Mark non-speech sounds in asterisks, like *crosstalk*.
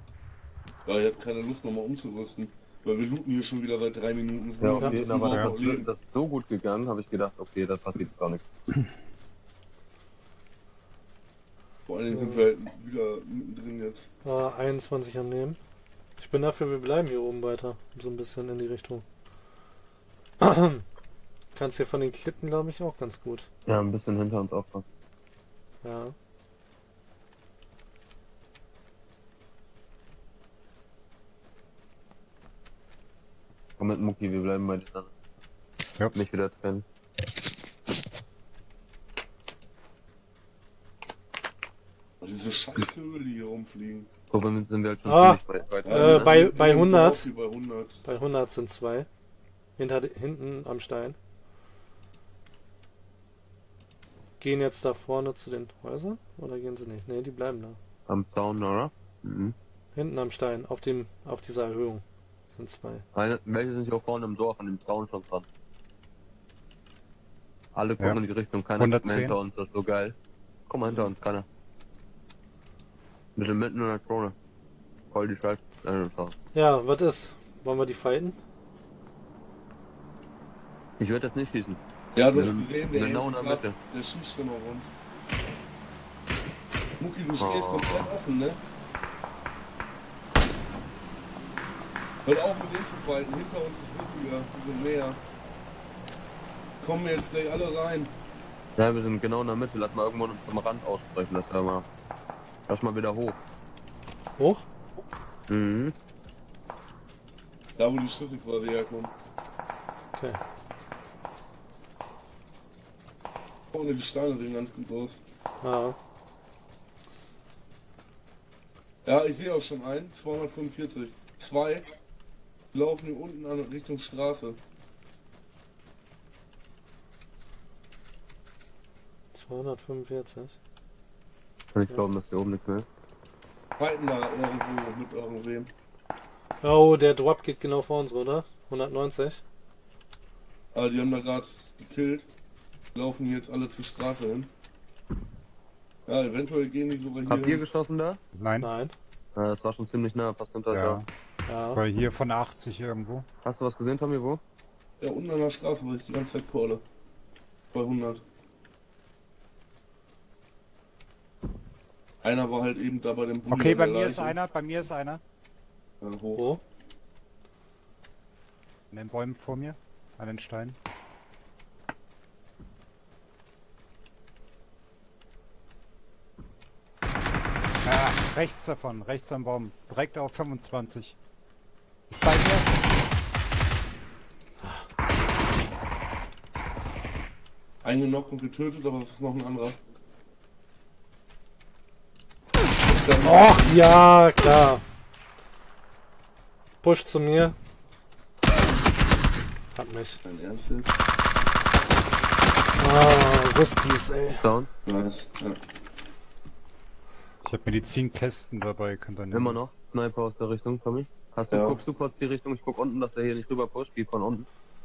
Ja, ich hab keine Lust nochmal umzurüsten. Weil wir looten hier schon wieder seit drei Minuten. Ja, Fall, aber das, das ist so gut gegangen, habe ich gedacht, okay, das passiert gar nichts. Vor allen Dingen sind wir wieder mittendrin jetzt. Äh, 21 am Nehmen. Ich bin dafür, wir bleiben hier oben weiter. So ein bisschen in die Richtung. *clears throat* Kannst hier von den Klippen, glaube ich, auch ganz gut. Ja, ein bisschen hinter uns aufpassen. Ja. Komm mit Mucki, wir bleiben bei dir. Ja. Nicht wieder trennen. Diese Scheißvögel, die hier rumfliegen. So, damit sind wir halt schon Ah, Äh, bei- die- die bei nehmen 100. auf wie Bei 100. Bei 100 sind zwei. Hinter, hinten am Stein. Gehen jetzt da vorne zu den Häusern? Oder gehen sie nicht? Ne, die bleiben da. Am Zaun, oder? Mhm. Hinten am Stein, auf dem, auf dieser Erhöhung. Sind zwei. Eine, welche sind hier auch vorne im Dorf an dem Zaun schon dran? Alle gucken Ja. in die Richtung, keiner guckt 110. mehr hinter uns, das ist so geil. Guck mal hinter uns, keiner. Wir sind mitten in der Zone. Voll die Scheiße. Äh. Ja, was ist? Wollen wir die fighten? ich würde jetzt nicht schießen. Ja, du Wir hast sind gesehen, der genau in der. Mitte. Der schießt schon auf uns. Mucki, du stehst Oh. komplett offen, ne? Hört auf mit den zu fighten. Hinter uns ist wichtiger. Wir sind näher. Kommen jetzt gleich alle rein. Ja, wir sind genau in der Mitte. Lass mal irgendwo am Rand ausbrechen. Das wäre mal. Lass mal wieder hoch. Hoch? Mhm. Da, wo die Schüsse quasi herkommen. Okay. Vorne die Steine sehen ganz gut aus. Ja. Ja, ich sehe auch schon einen. 245. Zwei laufen hier unten an Richtung Straße. 245. Kann ich glauben, dass hier oben nichts mehr ist. Fighten da irgendwo mit irgendwem. Oh, der Drop geht genau vor uns, oder? 190. Aber die haben da gerade gekillt. Laufen jetzt alle zur Straße hin. Ja, eventuell gehen die sogar hier. Habt ihr geschossen da? Nein. Nein. Ja, das war schon ziemlich nah, fast hinter Ja. da. Das Ja. war hier von 80 irgendwo. Hast du was gesehen, Tommy, wo? Ja, unten an der Straße, wo ich die ganze Zeit calle. Bei 100. Einer war halt eben da bei dem Bulli Okay, an bei mir ist Leiche. einer, bei mir ist einer. Ja, hoch. Wo? In den Bäumen vor mir. An den Steinen. Ja, rechts davon, rechts am Baum. Direkt auf 25. Ist bei mir. Eingenockt und getötet, aber es ist noch ein anderer. Dann Och, ja, klar. Push zu mir. Hat mich. Dein Ernst jetzt? Ah, Ruskis, ey. Down. Nice. Ja. Ich habe Medizinkästen dabei, könnt ihr nehmen. Immer noch. Sniper aus der Richtung, Tommy. Hast du, Ja. guckst du kurz die Richtung? Ich guck unten, dass der hier nicht rüber pusht. Geht von unten.